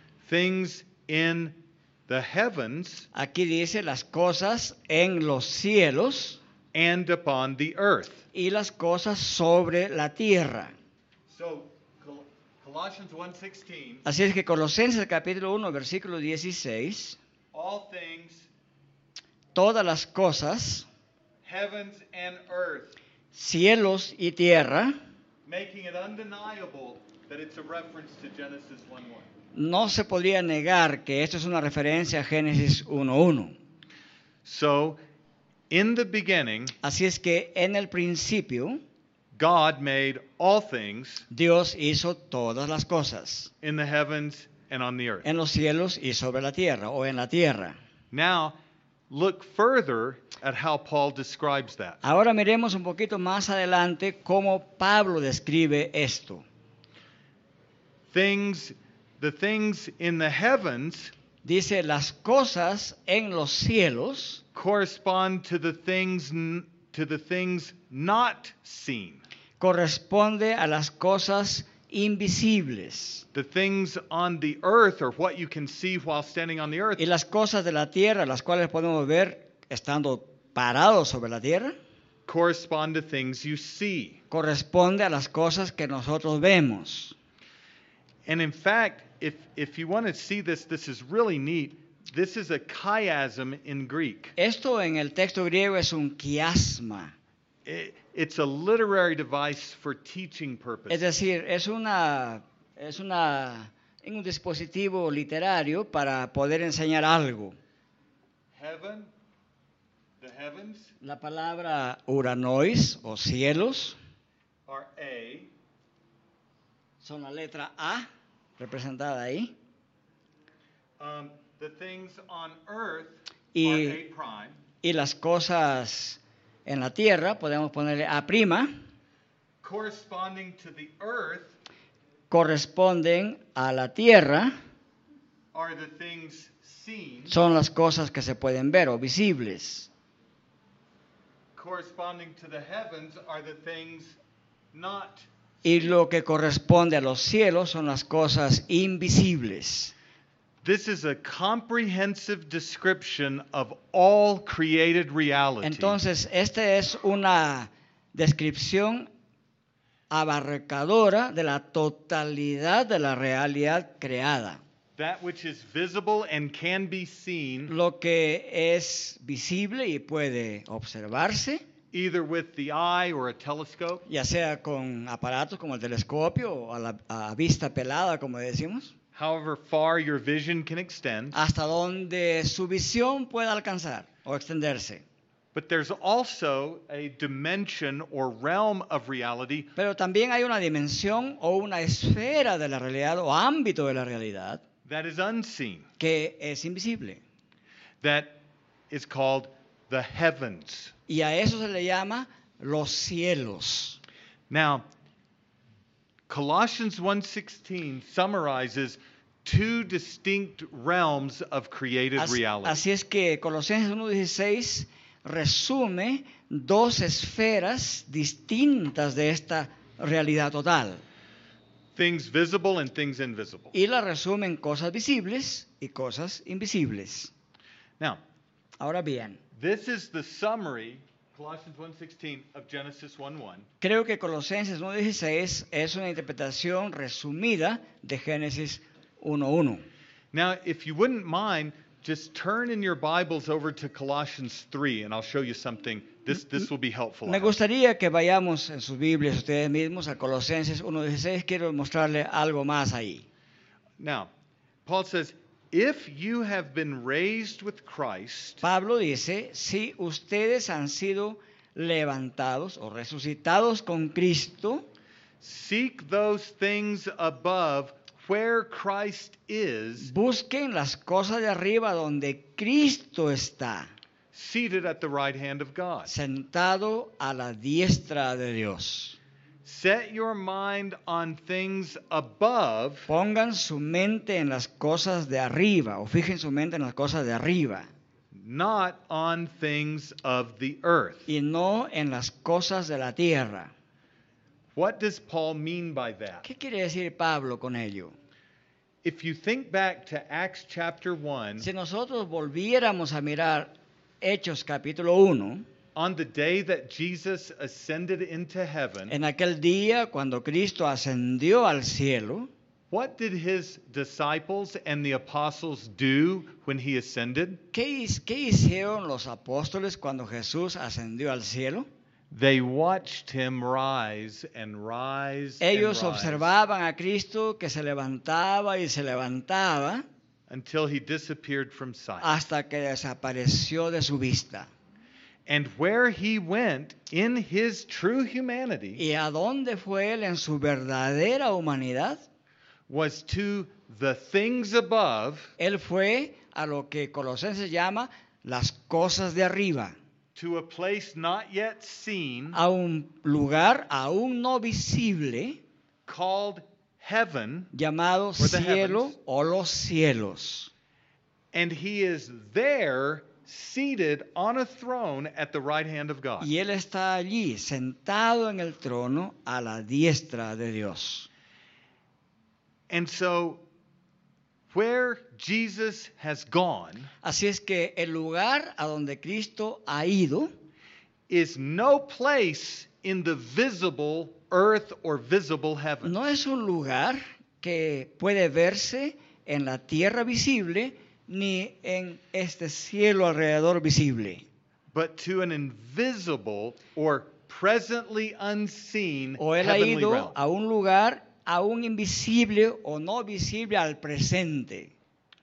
Things in the heavens Aquí dice las cosas en los cielos and upon the earth. y las cosas sobre la tierra. So Col- Colossians 1:16 Así es que Colosenses capítulo 1, versículo 16, all things todas las cosas, heavens and earth, cielos y tierra, making it undeniable that it's a reference to Genesis 1 1. no se podría negar que esto es una referencia a Génesis 1.1. So, in the beginning, Así es que en el principio God made all things Dios hizo todas las cosas, in the heavens and on the earth. en los cielos y sobre la tierra, o en la tierra. Now, look further at how Paul describes that. Ahora miremos un poquito más adelante cómo Pablo describe esto. Things, the things in the heavens Dice, las cosas en los cielos correspond to the things n- to the things not seen, corresponde a las cosas invisibles. the things on the earth, or what you can see while standing on the earth. Y las cosas de la tierra, las cuales podemos ver estando parados sobre la tierra, correspond to things you see. corresponde a las cosas que nosotros vemos. And in fact, if, if you want to see this, this is really neat. This is a chiasm in Greek. Esto en el texto griego es un quiasma, It- it's a literary device for teaching es purposes. decir, es una es una en un dispositivo literario para poder enseñar algo. Heaven, the heavens La palabra uranois o cielos are A, son la letra A representada ahí um, the things on earth Y- prime, y las cosas en la tierra podemos ponerle A prima corresponding to the earth corresponden a la tierra are the things seen, son las cosas que se pueden ver o visibles corresponding to the heavens are the things not y lo que corresponde a los cielos son las cosas invisibles. This is a comprehensive description of all created reality. Entonces, esta es una descripción abarcadora de la totalidad de la realidad creada. that which is visible and can be seen Lo que es visible y puede observarse, either with the eye or a telescope, ya sea con aparatos como el telescopio o a, la, a vista pelada, como decimos, however far your vision can extend. hasta donde su visión pueda alcanzar o extenderse. But there's also a dimension or realm of reality Pero también hay una dimensión o una esfera de la realidad o ámbito de la realidad that is unseen, que es invisible. that is called the heavens. Y a eso se le llama los cielos. Now, Colossians 1:16 summarizes two distinct realms of created Así, reality. así es que Colosenses 1.16 resume dos esferas distintas de esta realidad total. Things visible and things invisible. Y la resume en cosas visibles y cosas invisibles. Now, Ahora bien, this is the summary Colossians 1:16 of Genesis 1:1. creo que Colosenses 1.16 es una interpretación resumida de Génesis 1.1. Now, if you wouldn't mind, just turn in your Bibles over to Colossians 3 and I'll show you something. This this will be helpful. Me gustaría que vayamos en sus Biblias ustedes mismos a Colosenses 1.16. Quiero mostrarle algo más ahí. Now, Paul says, if you have been raised with Christ, Pablo dice, si ustedes han sido levantados o resucitados con Cristo, Seek those things above where Christ is, busquen las cosas de arriba donde Cristo está, seated at the right hand of God. sentado a la diestra de Dios. Set your mind on things above, Pongan su mente en las cosas de arriba o fijen su mente en las cosas de arriba not on things of the earth. y no en las cosas de la tierra. What does Paul mean by that? ¿Qué quiere decir Pablo con ello? If you think back to Acts chapter 1, Si nosotros volviéramos a mirar Hechos capítulo 1, on the day that Jesus ascended into heaven, En aquel día, cuando Cristo ascendió al cielo, what did his disciples and the apostles do when he ascended? ¿qué, his- qué hicieron los apóstoles cuando Jesús ascendió al cielo? They watched him rise and rise Ellos and rise observaban a Cristo que se levantaba y se levantaba until he disappeared from sight. hasta que desapareció de su vista. and where he went in his true humanity ¿Y a dónde fue él en su verdadera humanidad? was to the things above, Él fue a lo que Colosenses llama las cosas de arriba, to a place not yet seen a un lugar aún no visible called heaven, llamado Or the cielo heavens. o los cielos. and he is there seated on a throne at the right hand of God. Y Él está allí, sentado en el trono a la diestra de Dios. And so, where Jesus has gone Así es que el lugar a donde Cristo ha ido is no place in the visible earth or visible heaven. no es un lugar que puede verse en la tierra visible ni en este cielo alrededor visible, But to an invisible or presently unseen o Él ha heavenly ido realm. a un lugar aún invisible o no visible al presente.